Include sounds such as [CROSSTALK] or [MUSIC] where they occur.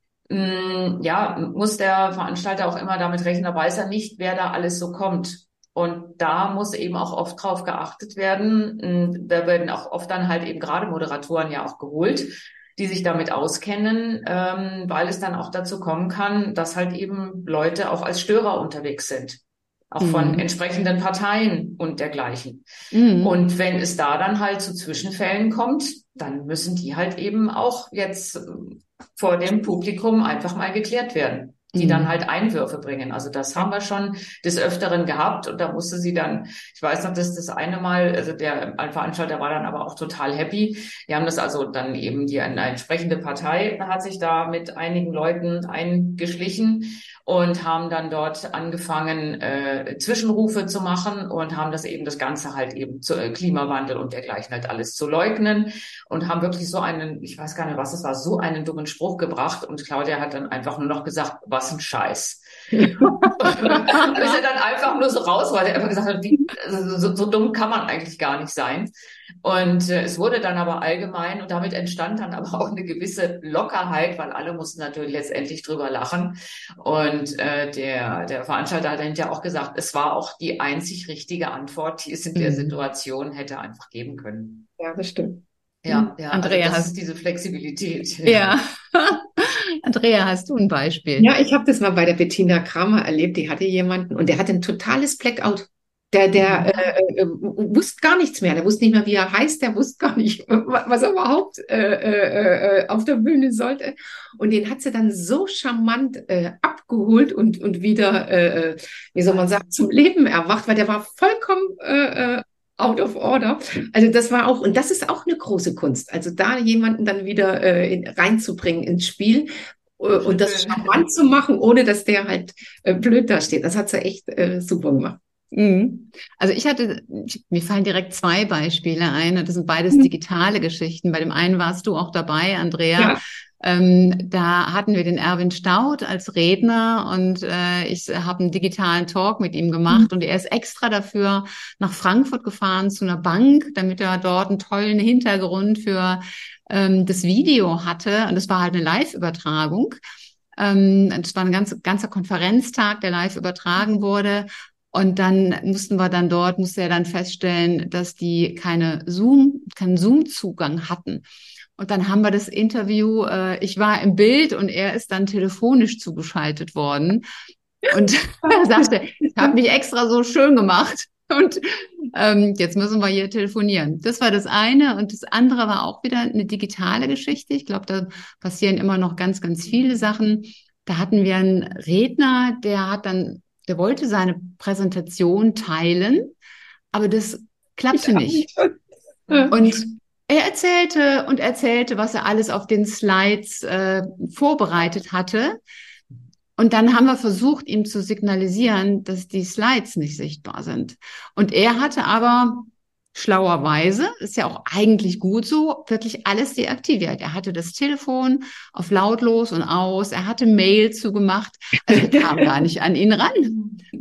mh, mm, ja, muss der Veranstalter auch immer damit rechnen, da weiß er nicht, wer da alles so kommt. Und da muss eben auch oft drauf geachtet werden. Mm, da werden auch oft dann halt eben gerade Moderatoren ja auch geholt, die sich damit auskennen, ähm, weil es dann auch dazu kommen kann, dass halt eben Leute auch als Störer unterwegs sind auch von mhm. entsprechenden Parteien und dergleichen. Mhm. Und wenn es da dann halt zu Zwischenfällen kommt, dann müssen die halt eben auch jetzt äh, vor dem Publikum einfach mal geklärt werden die mhm. dann halt Einwürfe bringen. Also das haben wir schon des Öfteren gehabt und da musste sie dann, ich weiß noch, dass das eine Mal, also der Veranstalter war dann aber auch total happy. Die haben das also dann eben, die eine entsprechende Partei hat sich da mit einigen Leuten eingeschlichen und haben dann dort angefangen, äh, Zwischenrufe zu machen und haben das eben das Ganze halt eben zu äh, Klimawandel und dergleichen halt alles zu leugnen und haben wirklich so einen, ich weiß gar nicht, was es war, so einen dummen Spruch gebracht und Claudia hat dann einfach nur noch gesagt, was ein Scheiß. Und ist er dann einfach nur so raus, weil er einfach gesagt hat, wie, also so, so dumm kann man eigentlich gar nicht sein. Und äh, es wurde dann aber allgemein und damit entstand dann aber auch eine gewisse Lockerheit, weil alle mussten natürlich letztendlich drüber lachen. Und äh, der, der Veranstalter hat dann ja auch gesagt, es war auch die einzig richtige Antwort, die es in der mhm. Situation hätte einfach geben können. Ja, das stimmt. Ja, ja, also Andrea, also das ist diese Flexibilität. Ja. [LAUGHS] Andrea, hast du ein Beispiel? Ja, ich habe das mal bei der Bettina Kramer erlebt. Die hatte jemanden und der hatte ein totales Blackout. Der, der mhm. äh, äh, wusste gar nichts mehr. Der wusste nicht mehr, wie er heißt. Der wusste gar nicht, [LAUGHS] was er überhaupt äh, äh, äh, auf der Bühne sollte. Und den hat sie dann so charmant äh, abgeholt und, und wieder, äh, wie soll man sagen, zum Leben erwacht, weil der war vollkommen äh, out of order. Also das war auch, und das ist auch eine große Kunst. Also da jemanden dann wieder äh, in, reinzubringen ins Spiel äh, und das charmant zu machen, ohne dass der halt äh, blöd da steht. Das hat sie echt äh, super gemacht. Mhm. Also ich hatte, mir fallen direkt zwei Beispiele ein. Das sind beides mhm. digitale Geschichten. Bei dem einen warst du auch dabei, Andrea. Ja. Ähm, da hatten wir den Erwin Staud als Redner und äh, ich habe einen digitalen Talk mit ihm gemacht mhm. und er ist extra dafür nach Frankfurt gefahren zu einer Bank, damit er dort einen tollen Hintergrund für ähm, das Video hatte. Und das war halt eine Live-Übertragung. Ähm, es war ein ganz, ganzer Konferenztag, der live übertragen wurde. Und dann mussten wir dann dort, musste er dann feststellen, dass die keine Zoom, keinen Zoom-Zugang hatten. Und dann haben wir das Interview, äh, ich war im Bild und er ist dann telefonisch zugeschaltet worden. Und [LAUGHS] er sagte, ich habe mich extra so schön gemacht. Und ähm, jetzt müssen wir hier telefonieren. Das war das eine. Und das andere war auch wieder eine digitale Geschichte. Ich glaube, da passieren immer noch ganz, ganz viele Sachen. Da hatten wir einen Redner, der hat dann der wollte seine Präsentation teilen, aber das klappte nicht. Und er erzählte und erzählte, was er alles auf den Slides äh, vorbereitet hatte. Und dann haben wir versucht, ihm zu signalisieren, dass die Slides nicht sichtbar sind. Und er hatte aber schlauerweise, ist ja auch eigentlich gut so, wirklich alles deaktiviert. Er hatte das Telefon auf lautlos und aus, er hatte Mail zugemacht, also kam [LAUGHS] gar nicht an ihn ran.